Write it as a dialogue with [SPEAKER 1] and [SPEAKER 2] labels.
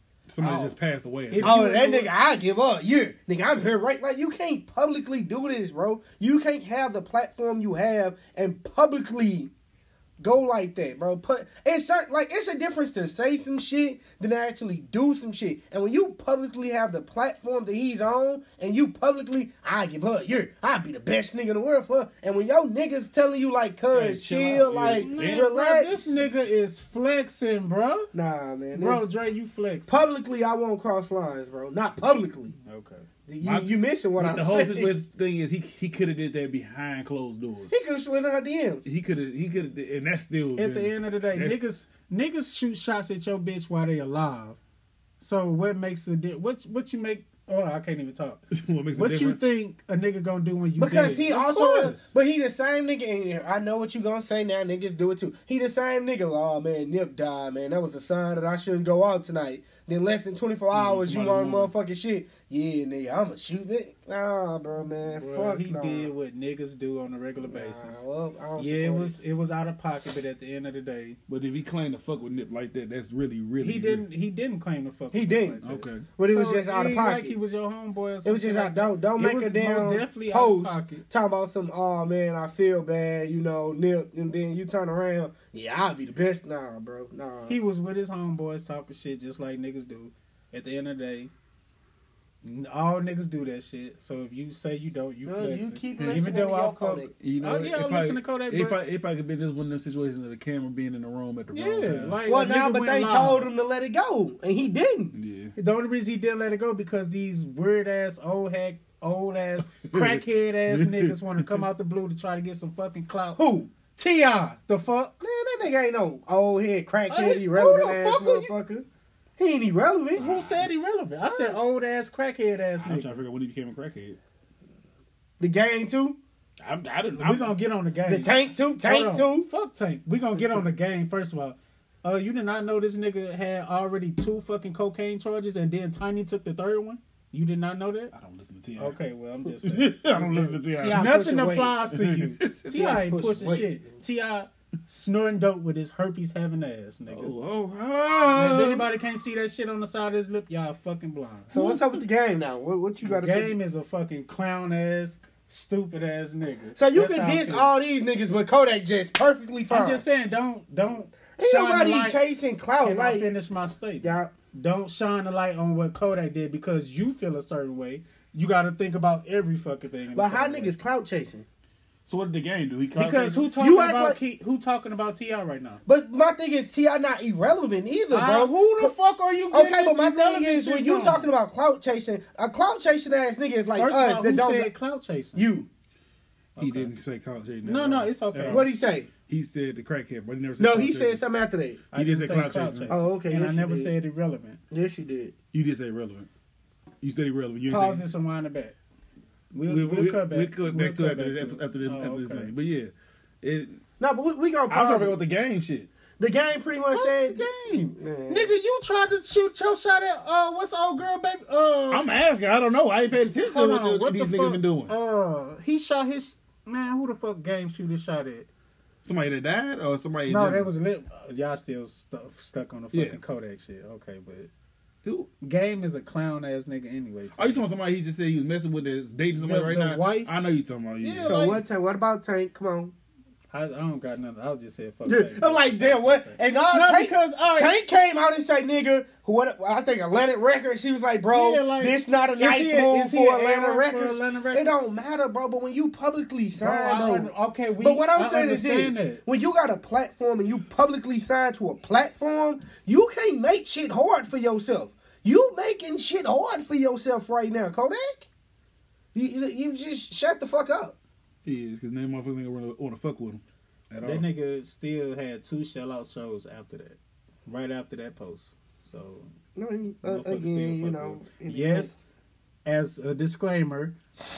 [SPEAKER 1] Somebody
[SPEAKER 2] Oh.
[SPEAKER 1] just passed away.
[SPEAKER 2] If
[SPEAKER 3] oh
[SPEAKER 2] you-
[SPEAKER 3] that nigga, I give up. Yeah, nigga, I'm here right. Like you can't publicly do this, bro. You can't have the platform you have and publicly go like that, bro. Put it's certain, like it's a difference to say some shit than to actually do some shit. And when you publicly have the platform that he's on, and you publicly, I give her, yeah, I'd be the best nigga in the world for. Her. And when your niggas telling you like, cuz
[SPEAKER 1] Hey, chill
[SPEAKER 3] chill,
[SPEAKER 1] out, yeah.
[SPEAKER 3] like
[SPEAKER 2] Man, bro,
[SPEAKER 3] relax.
[SPEAKER 2] this nigga is flexing, bro.
[SPEAKER 3] nah, man,
[SPEAKER 2] Bro,
[SPEAKER 3] This-
[SPEAKER 2] Dre, you flex.
[SPEAKER 3] Publicly, I won't cross lines, bro. Not publicly.
[SPEAKER 2] okay.
[SPEAKER 3] You,
[SPEAKER 1] My-
[SPEAKER 3] you missing what
[SPEAKER 1] But
[SPEAKER 3] I'm
[SPEAKER 1] the whole
[SPEAKER 3] saying.
[SPEAKER 1] situation thing is he he could have did that behind closed doors.
[SPEAKER 3] He could have slid in her DMs.
[SPEAKER 1] He could have he could have and that's still
[SPEAKER 2] At the end of the day,
[SPEAKER 1] That's-
[SPEAKER 2] niggas niggas shoot shots at your bitch while they alive. So what makes the di- what what you make? Oh, I can't even talk.
[SPEAKER 1] what makes
[SPEAKER 2] What
[SPEAKER 1] a
[SPEAKER 2] you
[SPEAKER 1] difference.
[SPEAKER 2] think a nigga gonna do when you?
[SPEAKER 3] Because
[SPEAKER 2] dead?
[SPEAKER 3] he
[SPEAKER 2] Of
[SPEAKER 3] also,
[SPEAKER 2] course.
[SPEAKER 3] but he the same nigga in here. I know what you gonna say now. Niggas do it too. He the same nigga. Oh man, Nip died. Man, that was a sign that I shouldn't go out tonight. Then less than twenty four hours, you
[SPEAKER 1] somebody
[SPEAKER 3] on motherfucking shit. Yeah, nigga, I'ma shoot it. Nah, bro, man,
[SPEAKER 2] Bro,
[SPEAKER 3] fuck
[SPEAKER 2] he
[SPEAKER 3] nah.
[SPEAKER 2] did what niggas do on a regular
[SPEAKER 3] Nah,
[SPEAKER 2] basis.
[SPEAKER 3] well, I don't
[SPEAKER 2] yeah, it
[SPEAKER 3] support
[SPEAKER 2] was it was out of pocket, but at the end of the day,
[SPEAKER 1] But if he claimed to fuck with Nip like that, that's really really
[SPEAKER 2] he didn't he didn't claim to fuck.
[SPEAKER 3] He
[SPEAKER 2] with
[SPEAKER 3] didn't.
[SPEAKER 2] Like that.
[SPEAKER 1] Okay.
[SPEAKER 3] But it was
[SPEAKER 2] So
[SPEAKER 3] just out of
[SPEAKER 2] ain't
[SPEAKER 3] pocket.
[SPEAKER 2] Like he was your homeboy. Or
[SPEAKER 3] It was just I don't don't
[SPEAKER 2] It
[SPEAKER 3] make
[SPEAKER 2] was
[SPEAKER 3] a
[SPEAKER 2] most
[SPEAKER 3] damn
[SPEAKER 2] definitely out of
[SPEAKER 3] post
[SPEAKER 2] pocket.
[SPEAKER 3] talking about some. Oh man, I feel bad, you know, nip, and then you turn around. Yeah, I'll be the best. Nah, bro, nah.
[SPEAKER 2] He was with his homeboys talking shit just like niggas do. At the end of the day, n- all niggas do that shit. So if you say you don't, you
[SPEAKER 3] No,
[SPEAKER 2] flexing.
[SPEAKER 3] you keep
[SPEAKER 2] And
[SPEAKER 3] listening
[SPEAKER 2] Even
[SPEAKER 3] to
[SPEAKER 2] though I
[SPEAKER 3] your
[SPEAKER 2] fuck,
[SPEAKER 3] Kodak.
[SPEAKER 1] You know,
[SPEAKER 2] Oh, yeah,
[SPEAKER 1] it
[SPEAKER 2] I listen to Kodak,
[SPEAKER 1] If
[SPEAKER 2] but-
[SPEAKER 1] I if I could be just one of them situations of the camera being in the room at the
[SPEAKER 2] yeah,
[SPEAKER 1] wrong time.
[SPEAKER 2] like
[SPEAKER 3] well,
[SPEAKER 2] a
[SPEAKER 3] nah,
[SPEAKER 2] nigga
[SPEAKER 3] but
[SPEAKER 2] went
[SPEAKER 3] they
[SPEAKER 2] live.
[SPEAKER 3] told him to let it go, and he didn't.
[SPEAKER 1] yeah.
[SPEAKER 2] The only reason he didn't let it go because these weird ass old hack, old ass crackhead ass niggas want to come out the blue to try to get some fucking clout.
[SPEAKER 3] Who?
[SPEAKER 2] Ti the fuck?
[SPEAKER 3] Man, that nigga ain't no old head
[SPEAKER 2] Uh, who
[SPEAKER 3] crackhead
[SPEAKER 2] the
[SPEAKER 3] irrelevant ass
[SPEAKER 2] fuck are you-
[SPEAKER 3] motherfucker. He ain't irrelevant.
[SPEAKER 2] Who said irrelevant? I said old ass crackhead ass
[SPEAKER 1] I'm trying to
[SPEAKER 2] nigga.
[SPEAKER 1] figure out when he became a crackhead.
[SPEAKER 3] The game too.
[SPEAKER 1] I'm, I didn't.
[SPEAKER 2] We
[SPEAKER 1] I'm,
[SPEAKER 2] gonna get on the game.
[SPEAKER 3] The tank too. Tank
[SPEAKER 2] Hold on.
[SPEAKER 3] too.
[SPEAKER 2] Fuck Tank. We gonna get on the game first of all. Uh, you did not know this nigga had already two fucking cocaine charges, and then Tiny took the third one. You did not know that.
[SPEAKER 1] I don't listen to Ti.
[SPEAKER 2] Okay, well I'm just
[SPEAKER 1] I
[SPEAKER 2] saying.
[SPEAKER 1] don't listen to Ti.
[SPEAKER 3] T.I.
[SPEAKER 2] Nothing
[SPEAKER 3] pushing weight.
[SPEAKER 2] applies to you. Ti ain't
[SPEAKER 3] pushing
[SPEAKER 2] pushing
[SPEAKER 3] weight.
[SPEAKER 2] shit. Ti snorting dope with his herpes having ass, nigga.
[SPEAKER 1] Oh, oh,
[SPEAKER 2] And
[SPEAKER 1] oh.
[SPEAKER 2] if anybody can't see that shit on the side of his lip, y'all fucking blind.
[SPEAKER 3] So what's up with the game now? What, what you got to say?
[SPEAKER 2] Game is a fucking clown ass, stupid ass nigga.
[SPEAKER 3] So you
[SPEAKER 2] That's how
[SPEAKER 3] can
[SPEAKER 2] I
[SPEAKER 3] diss
[SPEAKER 2] feel.
[SPEAKER 3] all these niggas, but Kodak just perfectly fine.
[SPEAKER 2] I'm just saying, don't don't.
[SPEAKER 3] Ain't
[SPEAKER 2] shine the
[SPEAKER 3] nobody
[SPEAKER 2] light-
[SPEAKER 3] chasing clout.
[SPEAKER 2] Can I
[SPEAKER 3] Like,
[SPEAKER 2] finish my statement?
[SPEAKER 3] yeah,
[SPEAKER 2] Don't shine the light on what Kodak did because you feel a certain way. You got to think about every fucking thing. in a
[SPEAKER 3] but how
[SPEAKER 2] certain way.
[SPEAKER 3] niggas clout chasing?
[SPEAKER 1] So what did the game do? He clocked
[SPEAKER 2] Because
[SPEAKER 1] him?
[SPEAKER 2] who talking
[SPEAKER 3] You act
[SPEAKER 2] about
[SPEAKER 3] like-
[SPEAKER 2] Ke- who talking about Ti right now?
[SPEAKER 3] But my thing is, Ti not irrelevant either, bro.
[SPEAKER 2] Uh, who the fuck are you?
[SPEAKER 3] Okay,
[SPEAKER 2] getting
[SPEAKER 3] but
[SPEAKER 2] this
[SPEAKER 3] my thing
[SPEAKER 2] irrelevant
[SPEAKER 3] is,
[SPEAKER 2] shit
[SPEAKER 3] when you
[SPEAKER 2] from?
[SPEAKER 3] talking about clout chasing, a clout chasing ass nigga is like
[SPEAKER 2] First
[SPEAKER 3] us
[SPEAKER 2] of all,
[SPEAKER 3] that
[SPEAKER 2] who
[SPEAKER 3] don't.
[SPEAKER 2] said clout chasing?
[SPEAKER 3] you.
[SPEAKER 1] He didn't say college. Aid,
[SPEAKER 2] No,
[SPEAKER 1] at
[SPEAKER 2] no,
[SPEAKER 1] all.
[SPEAKER 2] it's okay.
[SPEAKER 1] At all.
[SPEAKER 3] What he say?
[SPEAKER 1] He said the crackhead, but he never said.
[SPEAKER 3] No,
[SPEAKER 1] college
[SPEAKER 3] he
[SPEAKER 1] aid.
[SPEAKER 3] said something after that.
[SPEAKER 2] I didn't
[SPEAKER 1] didn't say
[SPEAKER 2] say
[SPEAKER 1] clout
[SPEAKER 2] clout
[SPEAKER 1] chasing.
[SPEAKER 2] chasing.
[SPEAKER 3] Oh, okay,
[SPEAKER 2] And
[SPEAKER 3] yes,
[SPEAKER 2] I
[SPEAKER 3] you
[SPEAKER 2] never
[SPEAKER 3] did.
[SPEAKER 2] said irrelevant.
[SPEAKER 3] Yes, you did.
[SPEAKER 1] You did say relevant. You said irrelevant. You
[SPEAKER 2] Pause
[SPEAKER 1] didn't say.
[SPEAKER 2] this and wind it back. We'll,
[SPEAKER 1] We'll,
[SPEAKER 2] we'll,
[SPEAKER 1] we'll,
[SPEAKER 2] cut back.
[SPEAKER 1] we'll cut back to it after,
[SPEAKER 2] to
[SPEAKER 1] after,
[SPEAKER 2] it.
[SPEAKER 1] after, the-
[SPEAKER 2] Oh,
[SPEAKER 1] after this
[SPEAKER 2] okay.
[SPEAKER 1] thing. But yeah, it,
[SPEAKER 3] No, but we, we gonna
[SPEAKER 1] I was
[SPEAKER 3] pause.
[SPEAKER 1] talking about
[SPEAKER 3] it.
[SPEAKER 1] the game shit.
[SPEAKER 3] The game pretty much
[SPEAKER 2] Fuck
[SPEAKER 3] said.
[SPEAKER 2] the game.
[SPEAKER 3] Man.
[SPEAKER 2] Nigga, you tried to shoot your shot at uh what's the old girl baby uh
[SPEAKER 1] I'm asking. I don't know. I ain't paid attention to
[SPEAKER 2] hold
[SPEAKER 1] what,
[SPEAKER 2] on,
[SPEAKER 1] the- what these
[SPEAKER 2] the
[SPEAKER 1] niggas
[SPEAKER 2] fuck?
[SPEAKER 1] been doing.
[SPEAKER 2] Uh he shot his man, who the fuck game shooter shot at?
[SPEAKER 1] somebody that died or somebody
[SPEAKER 2] No,
[SPEAKER 1] that,
[SPEAKER 2] that was lit uh, y'all still stuck stuck on the
[SPEAKER 1] Yeah.
[SPEAKER 2] fucking Kodak shit. Okay, but
[SPEAKER 1] Who?
[SPEAKER 2] game is a clown ass nigga anyway.
[SPEAKER 1] Are Oh, you talking about somebody he just said he was messing with that's dating somebody
[SPEAKER 2] The-
[SPEAKER 1] right
[SPEAKER 2] the
[SPEAKER 1] now?
[SPEAKER 2] wife?
[SPEAKER 1] I know you talking about. Yeah.
[SPEAKER 2] Yeah,
[SPEAKER 3] So
[SPEAKER 2] like-
[SPEAKER 3] what? Tank, what about Tank? Come on.
[SPEAKER 2] I, I don't got nothing. I was just saying fuck. Tank.
[SPEAKER 3] I'm like, damn, what? And all
[SPEAKER 2] No,
[SPEAKER 3] Tank,
[SPEAKER 2] because, all right.
[SPEAKER 3] Tank came out and say, nigga, what? I think Atlantic Records. She was like, bro,
[SPEAKER 2] Yeah, like,
[SPEAKER 3] this not a
[SPEAKER 2] is
[SPEAKER 3] nice
[SPEAKER 2] he a-
[SPEAKER 3] move
[SPEAKER 2] is he
[SPEAKER 3] for,
[SPEAKER 2] an
[SPEAKER 3] Atlanta
[SPEAKER 2] Aaron for
[SPEAKER 3] Records.
[SPEAKER 2] Atlanta
[SPEAKER 3] It
[SPEAKER 2] Records?
[SPEAKER 3] don't matter, bro. But when you publicly
[SPEAKER 2] Bro, I
[SPEAKER 3] sign,
[SPEAKER 2] under-
[SPEAKER 3] though,
[SPEAKER 2] okay, we
[SPEAKER 3] but what I'm
[SPEAKER 2] I
[SPEAKER 3] saying is
[SPEAKER 2] understand
[SPEAKER 3] this:
[SPEAKER 2] that.
[SPEAKER 3] when you got a platform and you publicly sign to a platform, you can't make shit hard for yourself. You making shit hard for yourself right now, Kodak. You, you- you just shut the fuck up.
[SPEAKER 1] He is because none of motherfuckers ain't gonna want to fuck with him at all.
[SPEAKER 2] That nigga still had two shell out shows after that. Right after that post. So
[SPEAKER 3] No, you- uh,
[SPEAKER 2] Motherfuckers still
[SPEAKER 3] again, you
[SPEAKER 2] fuck
[SPEAKER 3] know.
[SPEAKER 2] with
[SPEAKER 3] it-
[SPEAKER 2] Yes, as a disclaimer,